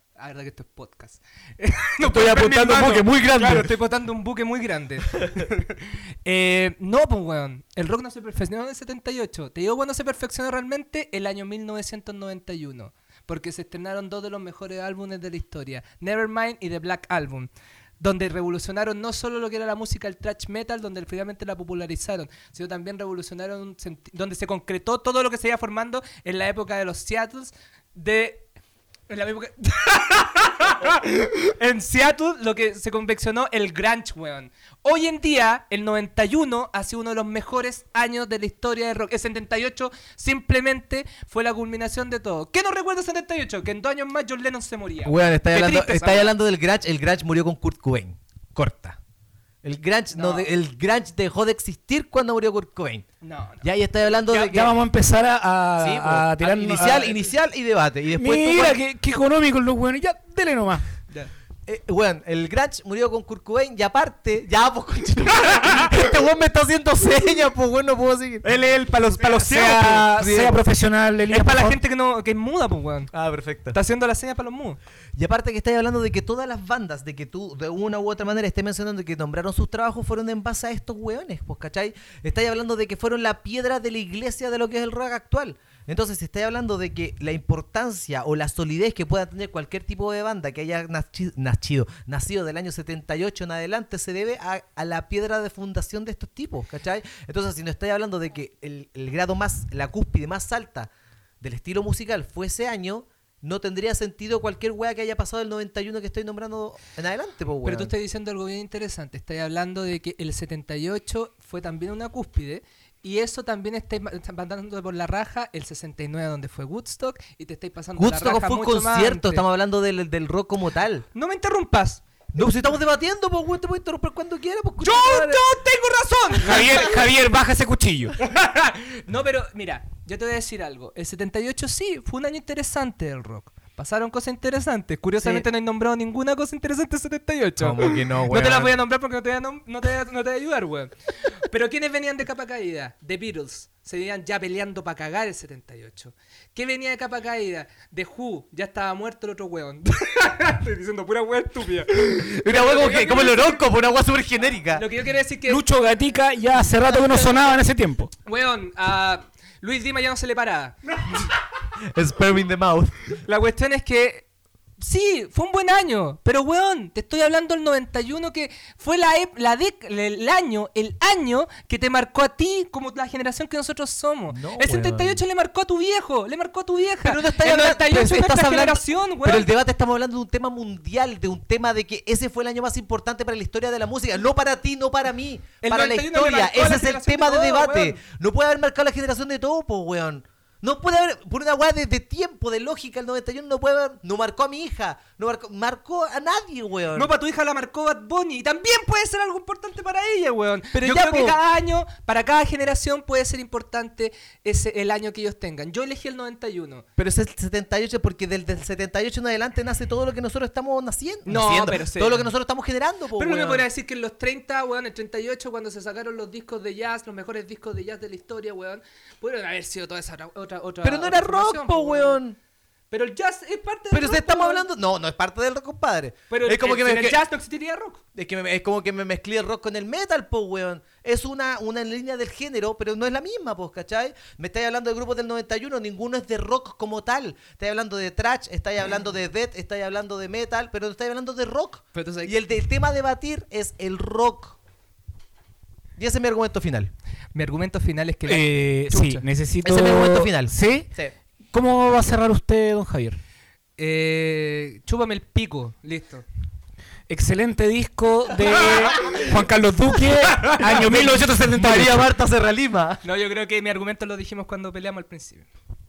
La verdad que esto es podcast. no Estoy puedo ver apuntando mis un manos. buque muy grande. Claro, estoy apuntando un buque muy grande. Eh, no, pues, weón. El rock no se perfeccionó en el 78. Te digo, bueno, se perfeccionó realmente el año 1991. Porque se estrenaron dos de los mejores álbumes de la historia: Nevermind y The Black Album. Donde revolucionaron no solo lo que era la música, el thrash metal, donde finalmente la popularizaron, sino también revolucionaron, un senti- donde se concretó todo lo que se iba formando en la época de los Seattles, de en la época- en Seattle lo que se convencionó el grunge, weón. Hoy en día, el 91 ha sido uno de los mejores años de la historia de rock. El 78 simplemente fue la culminación de todo. ¿Qué nos recuerda el 78? Que en dos años más John Lennon se moría. Weón, Qué estáis hablando, tristeza, estáis weón. hablando del grunge. El grunge murió con Kurt Cobain. Corta. El grunge, no. No. de- el grunge dejó de existir cuando murió Kurt Cobain. No, no. Ya, y estáis hablando Ya, de que... ya vamos a empezar a, a- Sí, pues, a po. Ah, tirar. inicial, a- inicial y debate. Y después tú, Mira, weón, qué, qué económicos los buenos. Ya, dele nomás. Ya. Eh, weón, el Granch murió con Kurt Cobain y aparte, ya, pues, Ah, conchetumare, Este weón me está haciendo señas, pues, weón, no puedo seguir. Él es el para los, pa' los pues. Sí, sea, po. Sí, sea po. profesional. Elías, Es para por la favor. gente que, no, que es muda, pues, weón. Ah, perfecto. Está haciendo la seña para los mudos. Y aparte que estáis hablando de que todas las bandas, de que tú de una u otra manera estés mencionando que nombraron sus trabajos, fueron en base a estos weones, pues, ¿cachai? Estáis hablando de que fueron la piedra de la iglesia de lo que es el rock actual. Entonces, estáis hablando de que la importancia o la solidez que pueda tener cualquier tipo de banda que haya nachi- nacido, nacido del año 78 en adelante se debe a, a la piedra de fundación de estos tipos, ¿cachai? Entonces, si no estáis hablando de que el, el grado más, la cúspide más alta del estilo musical fue ese año, no tendría sentido cualquier weá que haya pasado el 91 que estoy nombrando en adelante, po, Pero weón. tú estás diciendo algo bien interesante. Estás hablando de que el 78 fue también una cúspide. Y eso también estáis ma- está mandando por la raja el 69, donde fue Woodstock. Y te estáis pasando la Woodstock raja fue un mucho más concierto, antes. estamos hablando del, del rock como tal. No me interrumpas. No, si estamos debatiendo, pues weón, te puedes interrumpir cuando quieras, pues ¡Yo, yo tengo razón! Javier, Javier, baja ese cuchillo. no, pero mira, yo te voy a decir algo. El 78 sí, fue un año interesante del rock. Pasaron cosas interesantes. Curiosamente Sí. no he nombrado ninguna cosa interesante en 78. ¿Cómo que no, No te las weón? voy a nombrar porque no te voy a, nom- no te voy a- no te voy a ayudar, weón. Pero ¿quiénes venían de capa caída? The Beatles. Se venían ya peleando para cagar el 78. ¿Qué venía de capa caída? The Who. Ya estaba muerto el otro weón. Estoy diciendo pura weón estúpida. Una weá como, que- como el horóscopo, una weá súper genérica. Lo que yo quiero decir que... Lucho Gatica ya hace rato que no sonaba en ese tiempo. Weón, a Luis Dima ya no se le paraba. Sperm in the mouth. La cuestión es que. Sí, fue un buen año, pero weón, te estoy hablando del 91 que fue la, ep- la dec- el año, el año que te marcó a ti como la generación que nosotros somos. No, el 78 le marcó a tu viejo, le marcó a tu vieja. Pero no estás el hablando- 98 es pero nuestra estás hablando- generación, weón. Pero el debate estamos hablando de un tema mundial, de un tema de que ese fue el año más importante para la historia de la música. No para ti, no para mí, El para la 91 le historia. marcó a la Ese es el generación tema de de, todo, debate. weón. No puede haber marcado la generación de todo, po, weón. No puede haber, por una weá de, de tiempo, de lógica, el 91 no puede haber. No marcó a mi hija, no marcó, marcó a nadie, weón. No, para tu hija la marcó Bad Bunny. Y también puede ser algo importante para ella, weón. Pero Pero Yo ya, creo que po. cada año, para cada generación, puede ser importante ese, el año que ellos tengan. Yo elegí el 91. Pero es el 78 porque del, del 78 en adelante nace todo lo que nosotros estamos naciendo. No, naciendo, pero sí. Todo lo que nosotros estamos generando, po, Pero no me weón. podrá decir que en los 30, weón, en 38, cuando se sacaron los discos de jazz, los mejores discos de jazz de la historia, weón, pudieron haber sido toda esa otra- otra. otra Pero no otra era rock, formación, po, weón. Pero el jazz es parte del Este Pero rock, si estamos weón. hablando. No, no es parte del rock, compadre. Pero es como el- que me. sin el que- jazz no existiría rock. Es, que me, es como que me mezclé el rock con el metal, po, weón. Es una, una línea del género, pero no es la misma, po, ¿cachai? Me estáis hablando de grupos del 91, ninguno es de rock como tal. Estáis hablando de thrash, estáis hablando de death, estáis hablando de metal, pero no estáis hablando de rock. Pero tú sabes- Y el, del tema a debatir es el rock. Y ese es mi argumento final. Mi argumento final es que. Eh, sí, Chucha. necesito. Ese es mi momento final. ¿Sí? Sí. ¿Cómo va a cerrar usted, don Javier? Eh, chúpame el pico, listo. Excelente disco de Juan Carlos Duque, año 1970. María Marta Serralima. No, yo creo que mi argumento lo dijimos cuando peleamos al principio.